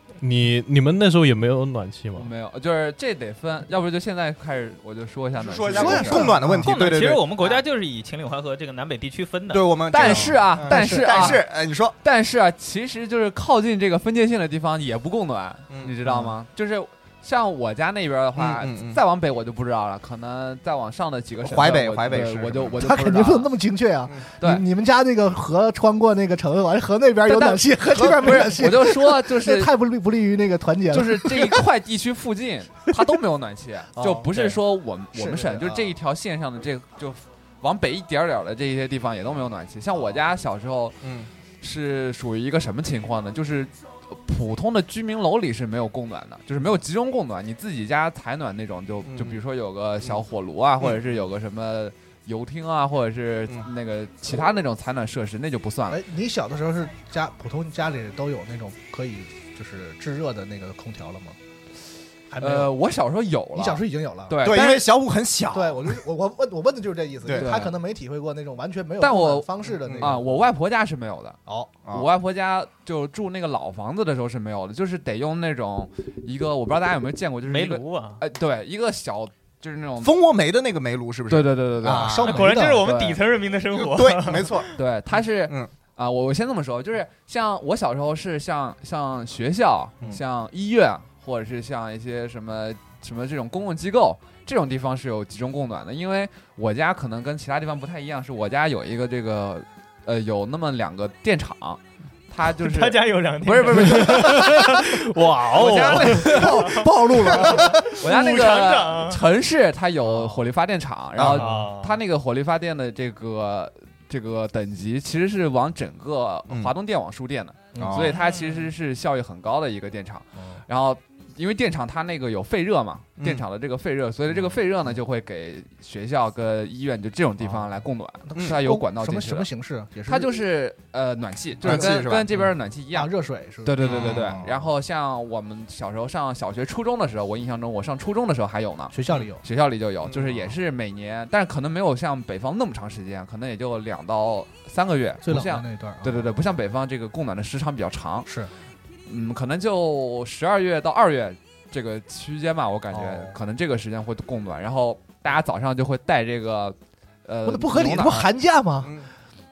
你你们那时候也没有暖气吗？没有，就是这得分，要不就现在开始我就说一下暖气，说一说下呀供暖的问题，供对暖对其实对，我们国啊家就是以秦岭淮河这个南北地区分的。对我们这样，但是啊嗯，但是啊，但是，哎，你说，但是啊，其实就是靠近这个分界线的地方也不供暖，嗯你知道吗？就是像我家那边的话，嗯嗯嗯再往北我就不知道了，可能再往上的几个省份淮北我淮北对是我就我就他不肯知定道不能了那么精确啊！对你你们家那个河穿过那个城，完河那边有暖气，河这边没不是暖气，我就说就这 是。太不利不利于那个团结了。就是这一块地区 附近，它都没有暖气，哦就不是说我们对我们省，是啊就是这一条线上的这就往北一点儿点儿的这些地方也都没有暖气。像我家小时候嗯是属于一个什么情况呢？就是普通的居民楼里是没有供暖的，就是没有集中供暖，你自己家采暖那种就，就嗯比如说有个嗯小火炉啊，或者是有个什么油汀啊，或者是嗯那个其他那种采暖设施，那就不算了。哎，你小的时候是家普通家里都有那种可以就是制热的那个空调了吗？还没有，呃，我小时候有了，你小时候已经有了。对对，但因是为小五很小，对，我就我我问我问的就是这意思，对就是他可能没体会过那种完全没有但我供暖方式的那种啊、我外婆家是没有的。哦，啊我外婆家就住那个老房子的时候是没有的，就是得用那种一个我不知道大家有没有见过，就是煤一个炉啊。哎，对，一个小就是那种，蜂窝煤的那个煤炉是不是？对对对对对，啊烧煤那的果然这是我们对底层人民的生活。对，没错，对，它是嗯啊，我我先这么说，就是像我小时候是像像学校、嗯像医院，或者是像一些什么什么这种公共机构这种地方是有集中供暖的，因为我家可能跟其他地方不太一样，是我家有一个这个呃有那么两个电厂，他就是他家有两天，不是不是不是， 哇我家哦，那暴暴露了， 我家那厂个长 城市它有火力发电厂，然后啊，它那个火力发电的这个这个等级其实是往整个嗯华东电网输电的，哦所以它其实是效益很高的一个电厂。然后因为电厂它那个有废热嘛，嗯电厂的这个废热，所以这个废热呢就会给学校跟医院就这种地方来供暖，嗯它有管道什进么去什的么。形式啊？也是它就是呃暖气，就是暖气跟是吧跟这边的暖气一一样，热水是吧？对对对对对哦。然后像我们小时候上小学、初中的时候，我印象中我上初中的时候还有呢，学校里有学校里就有，嗯就是也是每年，但是可能没有像北方那么长时间，可能也就两到三个月，最不冷的像。那一段啊，对对对，不像北方这个供暖的时长比较长，是嗯，可能就十二月到二月这个区间吧，我感觉、哦可能这个时间会供暖，然后大家早上就会带这个，呃啊我，那不合理，浓那奶不寒假吗？嗯